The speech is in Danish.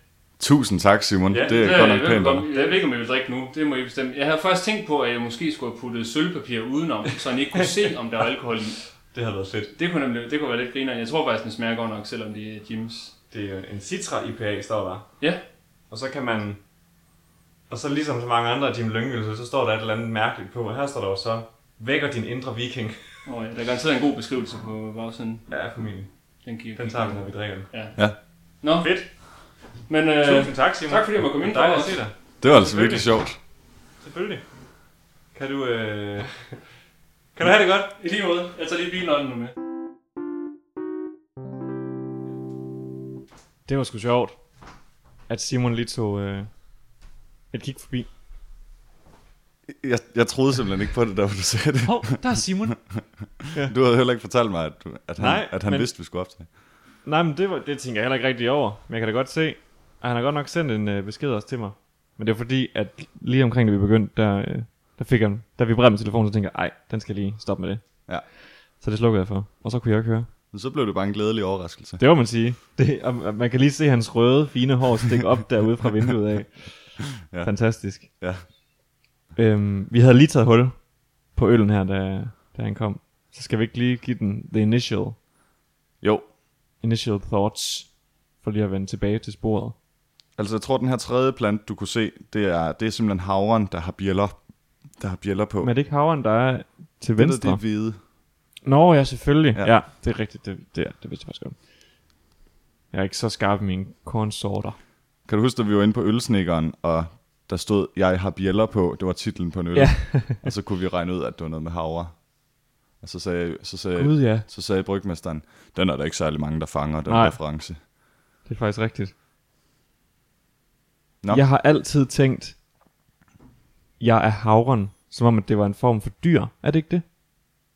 Tusind tak, Simon. Ja, Ja, det er godt nok pænt. af dig. velkommen. Jeg ved ikke, om jeg vil drikke nu. Det må I bestemme. Jeg havde først tænkt på, at jeg måske skulle have puttet sølvpapir udenom, så han ikke kunne se, om der var alkohol i. Det har været fedt. Det kunne, nemlig, det kunne være lidt griner. Jeg tror faktisk, den smager godt nok, selvom det er Jims. Det er jo en Citra IPA, står der. Ja. Og så kan man... Og så ligesom så mange andre af Jim Lyngvild, så- så står der et eller andet mærkeligt på. Og her står der jo så, vækker din indre viking. Og ja, der er garanteret en god beskrivelse på bagsiden. Ja, familie. Den, giver, Den tager vi, når vi drikker den. Nå, Fedt. men øh, Tusind tak, Simon. tak fordi jeg måtte komme ind. Dejligt at Thomas. se dig. Det var altså virkelig sjovt. Selvfølgelig. Kan du... Øh... kan du have det godt? i lige måde. Jeg tager lige bilnøglen med. Det var sgu sjovt, at Simon lige tog øh, et kig forbi. Jeg, jeg troede simpelthen ikke på det, der hvor du sagde det. Hov, der er Simon. Du havde heller ikke fortalt mig, at, du- at han, Nej, at han men- vidste, vi skulle optage. Nej, men det, var, det tænker jeg heller ikke rigtig over. Men jeg kan da godt se, at han har godt nok sendt en øh, besked også til mig. Men det er fordi, at lige omkring det vi begyndte, der, øh, der fik han, der vibrerede min telefon, så tænker jeg, ej, den skal lige stoppe med det. Ja. Så det slukkede jeg for, og så kunne jeg ikke høre. Så blev det bare en glædelig overraskelse. Det må man sige. Det, og og man kan lige se hans røde, fine hår stikke op derude fra vinduet af. Ja. ja. Fantastisk. Ja. Øhm, vi havde lige taget hul på øllen her, da, da han kom. Så skal vi ikke lige give den the initial, Jo, initial thoughts, for lige at vende tilbage til sporet. altså jeg tror, den her tredje plant, du kunne se, det er, det er simpelthen havren, der har bjæller, der har bjæller på. Men er det ikke havren, der er til det er venstre? det hvide. Nå ja, selvfølgelig. Ja. Ja. ja det er rigtigt. Det, det, er- det vidste jeg faktisk godt. Jeg er ikke så skarp i mine kornsorter. Kan du huske, at vi var inde på ølsnikkeren, og der stod, jeg har bjæller på, det var titlen på en øl. Ja. og så kunne vi regne ud, at det var noget med havre. Og så sagde, så sagde, Øh, Gud ja, så sagde brygmesteren, den er der ikke særlig mange, der fanger, den Nej. reference. det er faktisk rigtigt. Nå. Nå. Jeg har altid tænkt, jeg er havren, som om at det var en form for dyr. Er det ikke det?